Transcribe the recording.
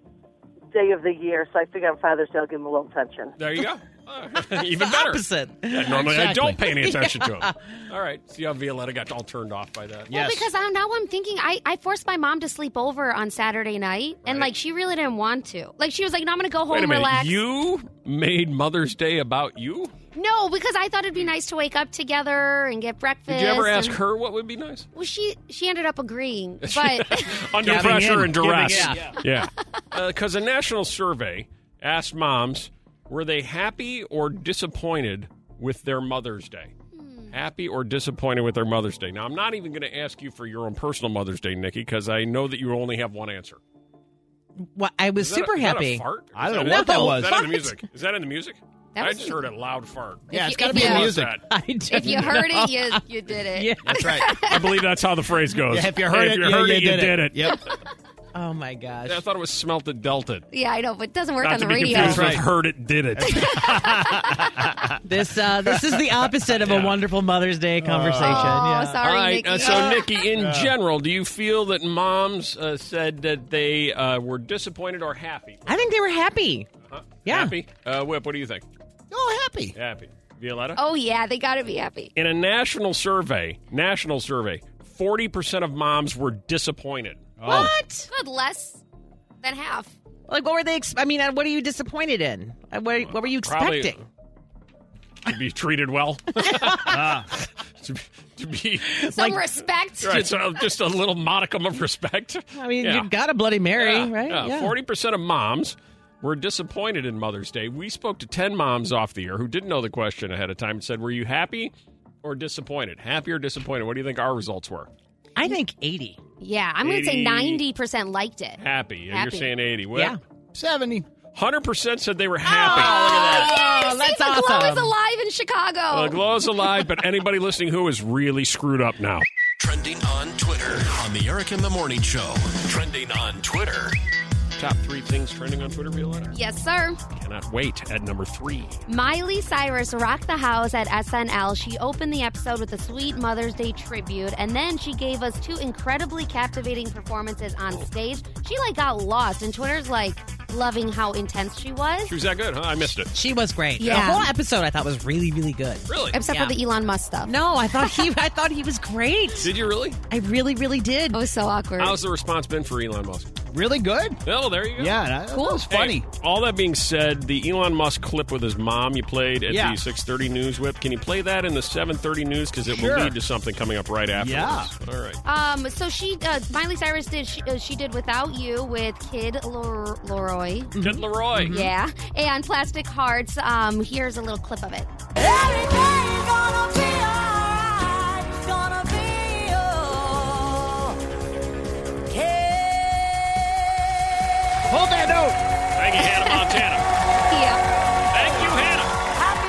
day of the year, so I figure on Father's Day I'll give him a little attention. There you go. Even better. Opposite. Yeah, normally Exactly. I don't pay any attention to them. All right. See how Violetta got all turned off by that. Well, Yes. because I, now I'm thinking, I, I forced my mom to sleep over on Saturday night, and like she really didn't want to. Like she was like, "No, I'm gonna go home, Wait a minute. relax." You made Mother's Day about you? No, because I thought it'd be nice to wake up together and get breakfast. Did you ever ask and- her what would be nice? Well, she she ended up agreeing, but Under Giving pressure in, and giving duress. in. Yeah. Because Uh, a national survey asked moms were they happy or disappointed with their Mother's Day? Hmm. Happy or disappointed with their Mother's Day? Now, I'm not even going to ask you for your own personal Mother's Day, Nikki, because I know that you only have one answer. Well, I was Is that super a- is that a happy. fart? Is I don't that know what that is was. that in the music? Is that in the music? That I was- just heard a loud fart. Yeah, If it's you- got if to be in you- the What was music. that? I didn't if you know. heard it, you you did it. Yeah. That's right. I believe that's how the phrase goes. Yeah, if you heard if it, you yeah, heard you it, you did it. Yep. Oh my gosh. I thought it was smelt it, dealt it. Yeah, I know, but it doesn't work Not on to the be radio. confused That's with right. heard it, did it. This uh, this is the opposite of a wonderful Mother's Day conversation. Oh, yeah. sorry, All right. Nikki. uh, so, Nikki, in general, do you feel that moms uh, said that they uh, were disappointed or happy? Uh-huh. I think they were happy. Yeah. Happy? Uh, Whip, what do you think? Oh, happy. Happy. Violetta? oh yeah, they gotta be happy. In a national survey, national survey, 40% of moms were disappointed. Oh, What? Good, less than half. Like, what were they? Ex- I mean, uh, what are you disappointed in? Uh, What, what were you Probably- expecting? to be treated well. Ah. to, be, to be- Some Like- respect. right, so just a little modicum of respect. I mean, Yeah. you got a Bloody Mary, right? Forty percent of moms were disappointed in Mother's Day. We spoke to ten moms off the air who didn't know the question ahead of time and said, "Were you happy or disappointed? Happy or disappointed? What do you think our results were? I think 80. Yeah, I'm gonna say 80. ninety percent liked it. Happy. You're Happy. saying eighty. Yeah. Well, 70. hundred percent said they were happy. Oh, Oh, that's that's the glow is awesome. alive in The Chicago. glow's alive, but anybody listening who is really screwed up now. Trending on Twitter on the Eric in the Morning Show. Trending on Twitter. top three things trending on Twitter, Violetta? Yes, sir. Cannot wait at number three. Miley Cyrus rocked the house at SNL. She opened the episode with a sweet Mother's Day tribute, and then she gave us two incredibly captivating performances on stage. She like got lost, and Twitter's like loving how intense she was. She was that good, huh? I missed it. She was great. Yeah. The whole episode I thought was really, really good. Really? Except for Yeah. the Elon Musk stuff. No, I thought he I thought he was great. Did you really? I really, really did. It was so awkward. How's the response been for Elon Musk? Really good. Oh, there you go. Yeah, that, that was Hey, funny. all that being said, the Elon Musk clip with his mom you played at Yeah. the 6:30 news whip. Can you play that in the 7:30 news because it Sure. will lead to something coming up right after? Yeah. All right. Um, so she, uh, Miley Cyrus did she, uh, she did without you with Kid Lor- Leroy. Mm-hmm. Kid Leroy. Yeah, and Plastic Hearts. Um, here's a little clip of it. Hold that note. Thank you, Hannah Montana. Yeah. Thank you, Hannah.